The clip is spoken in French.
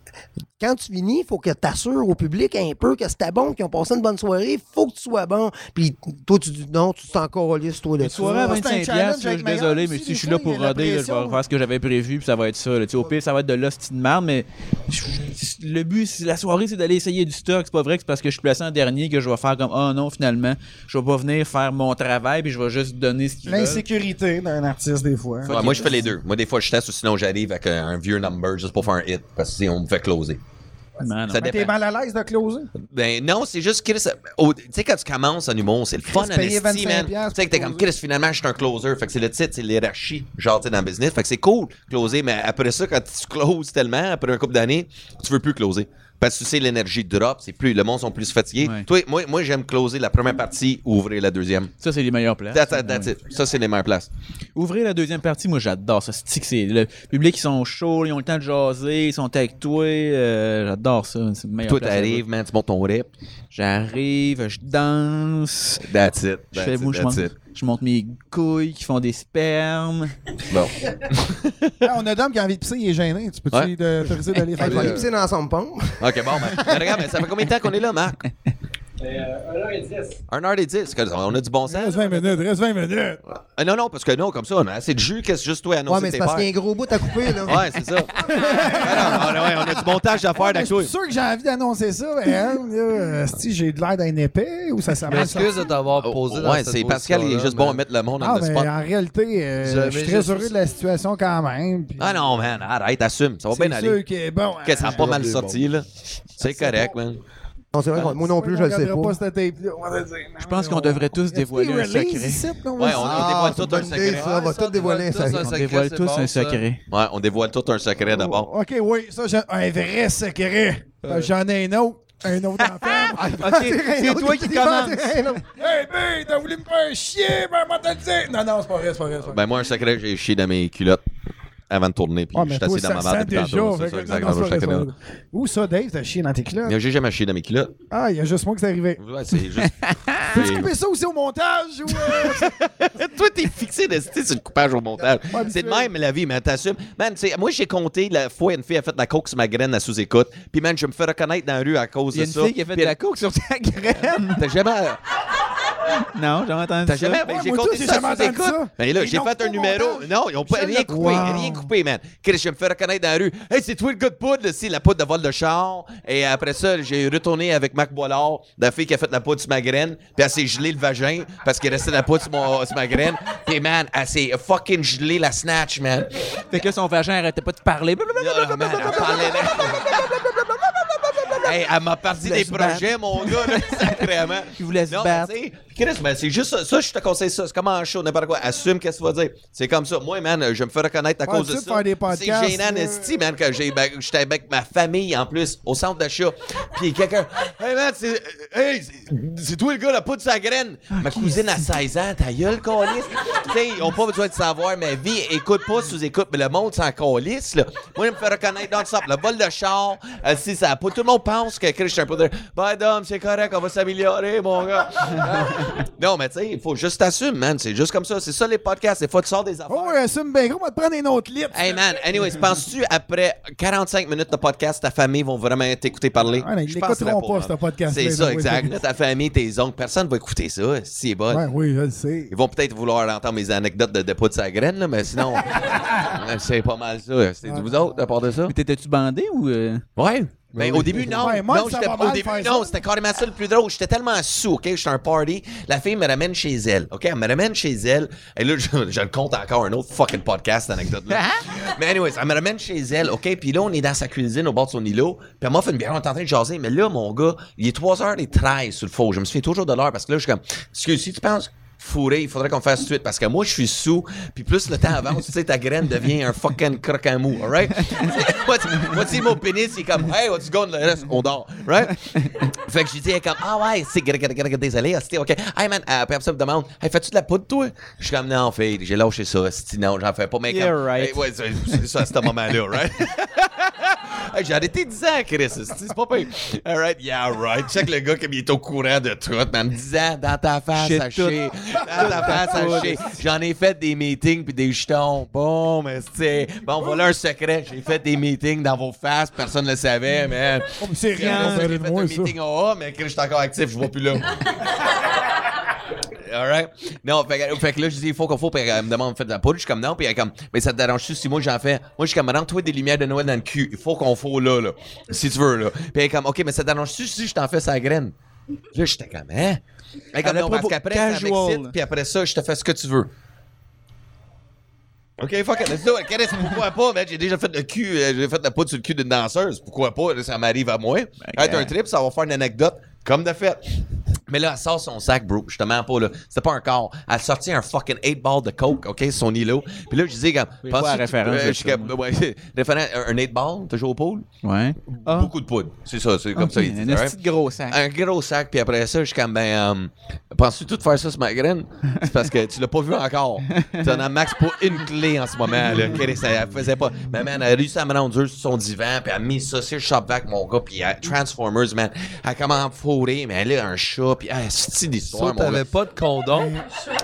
quand tu finis, il faut que tu assures au public un peu que c'était bon, qu'ils ont passé une bonne soirée, faut que tu sois bon. Puis toi, tu dis non, tu t'en calises, toi, là Une soirée à Ouais, c'est un 25 challenge là, je suis avec désolé, Mayotte mais aussi, si des je suis fois, là il y a pour la roder, là, je vais pression. faire ce que j'avais prévu, puis ça va être ça. là. Tu sais, Au pire, ça va être de l'hostie de merde, mais je- le but, c'est- la soirée, c'est d'aller essayer du stock. C'est pas vrai que c'est parce que je suis placé en dernier que je vais faire comme, oh non, finalement, je vais pas venir faire mon travail puis je vais juste donner ce qu'il veut. L'insécurité d'un artiste, des fois. Ouais, moi, je fais les deux. Moi, des fois, je teste ou sinon, j'arrive avec un, un vieux number juste pour faire un hit parce que sinon, on me fait closer. Ça Mais t'es dépend. mal à l'aise de closer. Ben non, c'est juste Chris. oh, tu sais, quand tu commences en humour, c'est le fun Chris, en payer esti, 25 man. Tu sais que t'es pour comme closer. Chris, finalement, je suis un closer. Fait que c'est le titre, c'est l'hierarchie, genre, tu sais, dans le business. Fait que c'est cool, closer, mais après ça, quand tu closes tellement, après un couple d'années, tu veux plus closer. Parce que tu sais, l'énergie drop, c'est plus, le monde sont plus fatigués. Ouais. Toi, moi, moi j'aime closer la première partie, ouvrir la deuxième. Ça, c'est les meilleures places. That's, that's it. Ça, c'est les meilleures places. Ouvrez la deuxième partie, moi j'adore ça. C'est que c'est le public, ils sont chauds, ils ont le temps de jaser, ils sont avec toi. euh, j'adore ça. C'est le meilleur Toi, place à t'arrives, man, tu montes ton rip. jouer. J'arrive, je danse. That's it. Je That's fais it, moi, je that's monte, it. je monte mes couilles qui font des spermes. Bon. Ah, on a d'hommes qui a envie de pisser, il est gêné. Tu peux-tu Ouais. de- t'autoriser d'aller Fait faire qu'on va quoi? aller pisser dans son pont. OK, bon, ben, mais regarde, mais ça fait combien de temps qu'on est là, Marc? Euh, Un heure et dix. On a du bon sens. Reste 20 minutes, reste 20 minutes. Ah, non, non, parce que non, comme ça, on a assez de jus, qu'est-ce que juste toi à Ouais, annoncer mais tes c'est parce pères. qu'il y a un gros bout à couper, là. Ouais, c'est ça. Ah, non, on, a, ouais, on a du montage à faire Mais avec Je toi. suis sûr que j'ai envie d'annoncer ça, mais hein, là, si j'ai de l'air d'un épais ou ça Je s'avance. m'excuse de t'avoir Oh, posé dans ouais, cette c'est Pascal, il est position-là, juste bon à man. mettre le monde dans Ah, le mais spot. en réalité, euh, Je- mais je suis je- très heureux de la situation quand même. puis- Ah non, man, arrête, assume. Ça va C'est bien sûr aller. que, bon, Que ça a euh, pas mal c'est sorti, là. C'est correct, man. Non, c'est vrai, qu'on- moi non plus, je on le sais regardera pas. cette tape-là, on va dire, non, Je pense mais qu'on on- devrait tous Y a-t-il dévoiler un des releases secret. ici, là, on va Ouais, se- on, on Ah, dévoile c'est tout un une bonne idée, secret. ça. On va Ah, tout dévoiler, ça. On dévoile tous un secret. Ouais, on dévoile tout un secret d'abord. Oh, OK, oui, ça, j'ai un vrai secret. Parce que J'en ai un autre. Un autre enfant. Ah, Ok, c'est toi qui commence. hey, B, t'as voulu me faire un chien, ben, moi, t'as dit. Non, non, c'est pas vrai, c'est pas vrai. c'est pas vrai. Ben, moi, un secret, j'ai chié dans mes culottes avant de tourner, puis Ah, je mais suis toi, assis dans ça ma sent marde depuis déjà. tantôt. fait C'est que- ça, non, non, exactement. un c'est pas vrai, secret. c'est pas vrai. Où ça, Dave, t'as chié dans tes Mais culottes? J'ai jamais chié dans mes culottes. Ah, il y a juste moi que c'est arrivé. Ouais, c'est juste. Peux-tu couper ça aussi au montage? Ou, euh, Toi, t'es fixé de c'est sur le coupage au montage. Ouais, c'est de habituel. même la vie, man. T'assumes. Man, tu sais, moi, j'ai compté la fois une fille a fait de la coke sur ma graine à sous-écoute. Puis, man, je me fais reconnaître dans la rue à cause Il y a de une ça. fille qui a fait de Puis la coke sur ta graine. elle- T'as jamais. Non, j'ai entendu T'as ça. jamais. Ouais, ben, j'ai moi, toi, compté j'ai ça jamais à entendu sous-écoute. ça. Mais là, Ils j'ai l'ont fait coupé un au numéro. montage. Non, ils ont pas Michel rien coupé. Lacroix. Rien coupé, man. Chris, je me fais reconnaître dans la rue. Hey, c'est toi le gars de poudre, c'est la poudre de vol de char. Et après ça, j'ai retourné avec Mac Boilard, la fille qui a fait de la poudre sur ma graine. Puis elle s'est gelée le vagin parce qu'il restait de la poudre sur, mon- sur ma graine. Puis, man, elle s'est fucking gelée la snatch, man. Fait que là, son vagin arrêtait pas de parler. Ah, man, elle parlait là. Hey, elle m'a parti voulait des se battre. projets, mon gars, là, sacrément. Il voulait se Non, battre. mais tu sais, Chris, ben, c'est juste ça, ça, je te conseille ça. C'est comme un show, n'importe quoi. Assume qu'est-ce que tu vas dire. C'est comme ça. Moi, man, je me fais reconnaître à Ouais, cause tu de sais, ça. faire des podcasts, c'est gênant, là. esti, man, quand j'ai- ben, j'étais avec ma famille, en plus, au centre d'achat. Puis quelqu'un, hey, man, c'est, hey, c'est- c'est toi le gars, la poudre sa graine. ma cousine a 16 ans, ta gueule, calice. tu sais, ils ont pas besoin de savoir ma vie. Écoute pas sous écoute, mais le monde s'en calisse, là. Moi, je me fais reconnaître dans le sable. Le vol de char, euh, si ça a pas. Tout le monde pense que Chris, je suis un peu de. Ben, Dom, c'est correct, on va s'améliorer, mon gars. non, mais tu sais, il faut juste t'assumer, man. C'est juste comme ça. C'est ça, les podcasts. Des fois, tu sors des affaires. oh, assume bien gros, on va te prendre un autre litre. Hey man, anyways, penses-tu après 45 minutes de podcast, ta famille vont vraiment t'écouter parler? Ah, non, ils Je penserais l'écouteront pas, man. ce podcast-là, C'est ça, non, exact. oui. Là, ta famille, tes oncles, personne va écouter ça. C'est bon. Ouais, oui, je le sais. Ils vont peut-être vouloir entendre mes anecdotes de dépôt de sa graine, là, mais sinon, euh, c'est pas mal ça. C'est vous autres, à part de ça? Mais t'étais-tu bandé ou. euh? Ouais. Ben, oui. au début, non. Ouais, moi, non, ça j'étais va au mal début, faire non, ça. c'était carrément ça le plus drôle. J'étais tellement sous, OK? J'étais à un party. La fille me ramène chez elle, OK? Elle me ramène chez elle. Et là, je, je le compte encore un autre fucking podcast, cette anecdote-là. Hein? mais anyways, elle me ramène chez elle, OK? Puis là, on est dans sa cuisine au bord de son îlot. Puis elle m'a fait une bière, on est en train de jaser. Mais là, mon gars, il est 3h13 sur le faux. Je me souviens toujours de l'heure parce que là, je suis comme, excuse, si tu penses fourré, il faudrait qu'on fasse tout de suite parce que moi je suis sous, puis plus le temps avance, tu sais, ta graine devient un fucking croque à mou, alright? moi, tu- moi, tu sais, mon pénis, il est comme, hey, what's going on? Le reste, on dort, right? fait que je lui dis, elle est comme, ah ouais, c'est grec, grec, grec, désolé, hostie, ok. Hey man, euh, après ça, elle me demande, hey, fais-tu de la poudre, toi? Je suis comme, non, fille, j'ai lâché ça, hostie, non, j'en fais pas, mais Yeah, comme, right. Hey, ouais, c'est c'est ça à ce moment-là, right? Hey, j'ai arrêté 10 ans, Chris. C'est c'est pas pire. All right, yeah, all right. Check le gars comme il est au courant de tout. Man, 10 ans, dans ta face, Shit, sachez. Dans ta face, sachez. J'en ai fait des meetings puis des jetons. Bon, mais c'est... Bon, voilà un secret. J'ai fait des meetings dans vos faces. Personne ne le savait, man. Oh, mais c'est J'ai fait rien, on un verrait de moi, ça. meeting au A, mais Chris, je suis encore actif. Je vois plus là. all right. Non, fait, que- fait que là, je dis, il faut qu'on faut. Puis elle me demande, fait de la poudre. Je suis comme, non. Puis elle est comme, mais ça te dérange-tu si moi j'en fais? Moi, je suis comme, madame, toi, des lumières de Noël dans le cul. Il faut qu'on faut là, là. Si tu veux, là. Puis elle est comme, OK, mais ça te dérange-tu si je t'en fais sa graine? Là, j'étais comme, hein? Elle est comme, Elle a non, parce propos- qu'après, ça casual. m'excite. Puis après ça, je te fais ce que tu veux. OK, fuck it, let's do it. Qu'est-ce que- pourquoi pas, man? J'ai déjà fait le cul, euh, j'ai fait la poudre sur le cul d'une danseuse. Pourquoi pas? Ça m'arrive à Ben, moi. Être un trip, ça va faire une anecdote comme de fait. Mais là, elle sort son sac, bro. Je te mens pas, là. C'était pas un corps. Elle sortit un fucking 8 ball de coke, OK, son îlot. Puis là, je disais, comme, Oui, quoi, la référence euh, de je suis ça, comme, ouais, référent- un 8 ball, toujours au pôle? Ouais. Beaucoup de poudre. C'est ça, c'est comme ça. il dit, Ah. Un right? petit gros sac. un gros sac, puis après ça, je suis comme, ben, euh, penses-tu tout faire ça sur ma graine? C'est parce que tu l'as pas vu encore. Tu en as max pour une clé en ce moment, là. Qu'elle- ça- Elle faisait pas. Mais man, elle a réussi à me rendre dur sur son divan, puis elle a mis ça sur le shop vac, mon gars, puis elle- Transformers, man. Elle commence à fourrer, mais elle a un chat, puis elle c'est une Ça, histoire, mon gars. t'avais pas de condom.